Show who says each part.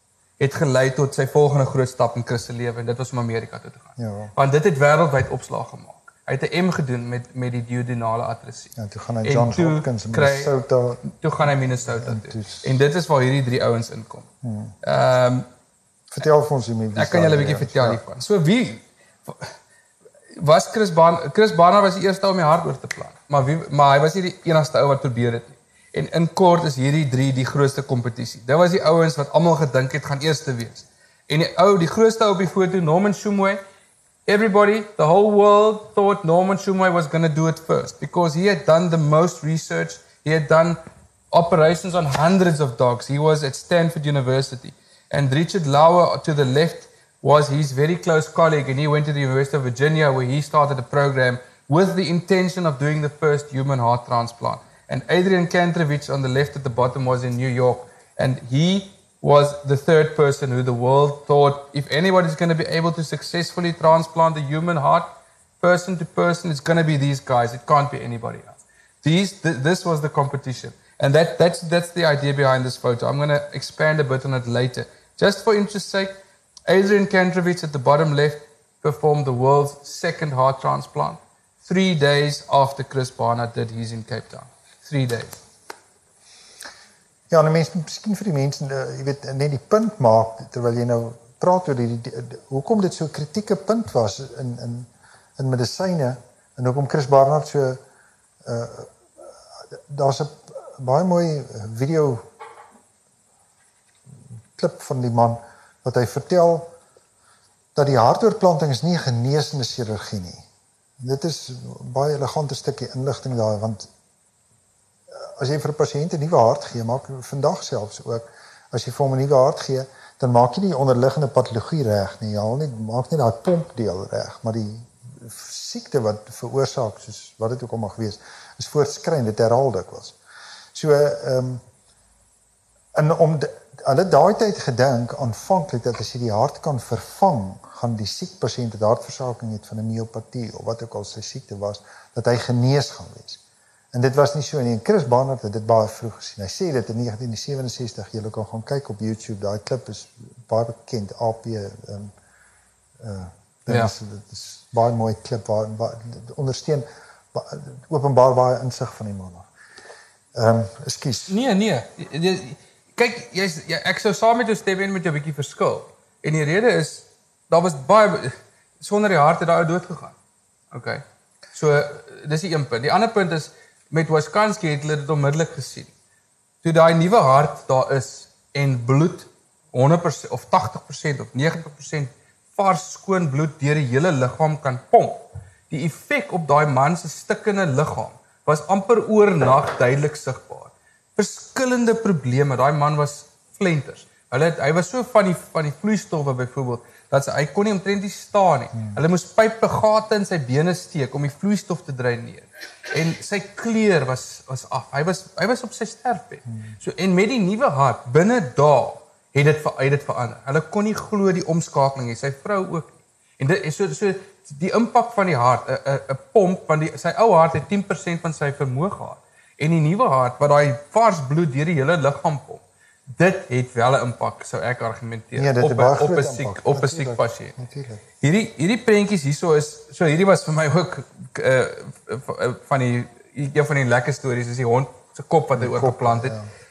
Speaker 1: het gelei tot sy volgende groot stap in Chris se lewe en dit was om Amerika toe te gaan.
Speaker 2: Ja.
Speaker 1: Want dit het wêreldwyd opslag gemaak. Hy het 'n M gedoen met met die duodenale atrasie.
Speaker 2: Ja, toe gaan hy
Speaker 1: En
Speaker 2: John
Speaker 1: toe
Speaker 2: Hopkins in Minnesota.
Speaker 1: Toe gaan hy Minnesota toe.
Speaker 2: toes-
Speaker 1: En dit is waar hierdie drie ouens inkom. Ehm um,
Speaker 2: Vertel vir ons hoe met
Speaker 1: Ek kan julle 'n bietjie vertel hiervan. So wie was Chris Baan Chris Baan was die eerste om die hart oor te plan. Maar wie maar hy was nie die enigste ou wat probeer dit nie. En in kort is hierdie drie die grootste kompetisie. Dit was die ouens wat almal gedink het gaan eerste wees. En die ou, die grootste ou op die foto, Norman Shumway, everybody, the whole world thought Norman Shumway was going to do it first because he had done the most research. He had done operations on hundreds of dogs. He was at Stanford University. And Richard Lauer to the left was his very close colleague, and he went to the University of Virginia where he started a program with the intention of doing the first human heart transplant. And Adrian Kantrovich on the left at the bottom was in New York, and he was the third person who the world thought if anybody's going to be able to successfully transplant the human heart person to person, it's going to be these guys. It can't be anybody else. These, th- this was the competition. And that, that's, that's the idea behind this photo. I'm going to expand a bit on it later. Just for interest's sake, Adrian Kantrovich at the bottom left performed the world's second heart transplant three days after Chris Barnard did his in Cape Town. Three days.
Speaker 2: Ja, nou mense miskien vir die mense, uh, jy weet, net die punt maak terwyl jy nou praat oor hierdie die- die- hoekom dit so 'n kritieke punt was in in in medisyne en hoekom Chris Barnard so uh daar's 'n baie mooi video klip van die man wat hy vertel dat die hartoortplanting is nie 'n genesende chirurgie nie. Dit is baie elegante stukkie inligting daar want as jy vir 'n pasiënt 'n nuwe hart gee, maak vandag selfs ook as jy vir hom 'n nuwe hart gee, dan maak jy nie die onderliggende patologie reg nie. Jy haal net maak net daai pompdeel reg, maar die siekte wat veroorsaak soos wat dit ook al mag wees, is voortskriend, dit herhaal dikwels. So ehm um, en om hulle daai tyd gedink aanvanklik dat as jy die hart kan vervang, gaan die siek pasiënt wat hartversaking het van 'n miopatie of wat ook al sy siekte was, dat hy genees gaan wees. En dit was nie so nie. En Chris Barnard het dit baie vroeg gesien. Hy sê dit in 1967. Jy kan gaan kyk op YouTube. Daai klip is baie bekend. AP ehm um, uh dit ja. is dit is baie mooi klip waar, waar ondersteun openbaar baie insig van die man. Ehm um, ekskuus.
Speaker 1: Nee, nee. Kyk, jy's jy, ek sou saam met jou stem en met jou bietjie verskil. En die rede is daar was baie sonder die hart het daai dood gegaan. OK. So dis die een punt. Die ander punt is met Wisconsin het hulle dit onmiddellik gesien. Toe daai nuwe hart daar is en bloed 100% of 80% of 90% vars skoon bloed deur die hele liggaam kan pomp. Die effek op daai man se stikkende liggaam was amper oornag duidelik sigbaar. Verskillende probleme, daai man was flenters. Hulle het, hy was so van die van die vloeistowwe byvoorbeeld dat sy hy kon nie omtrent nie staan nie. Hmm. Hulle moes pype gate in sy bene steek om die vloeistof te dreineer. En sy kleur was was af. Hy was hy was op sy sterfbed. Hmm. So en met die nuwe hart binne dae het dit uit dit verander. Hulle kon nie glo die omskakeling nie. Sy vrou ook. En dit is so so die impak van die hart, 'n 'n pomp van die sy ou hart het 10% van sy vermoë gehad. En die nuwe hart wat daai vars bloed deur die hele liggaam pomp dit het wel 'n impak sou ek argumenteer
Speaker 2: nee,
Speaker 1: op a, op 'n siek op 'n siek pasiënt.
Speaker 2: Natuurlik.
Speaker 1: Hierdie hierdie prentjies hierso is so hierdie was vir my ook uh, van die een van die lekker stories is die hond se kop wat hy oorgeplant het. Ja.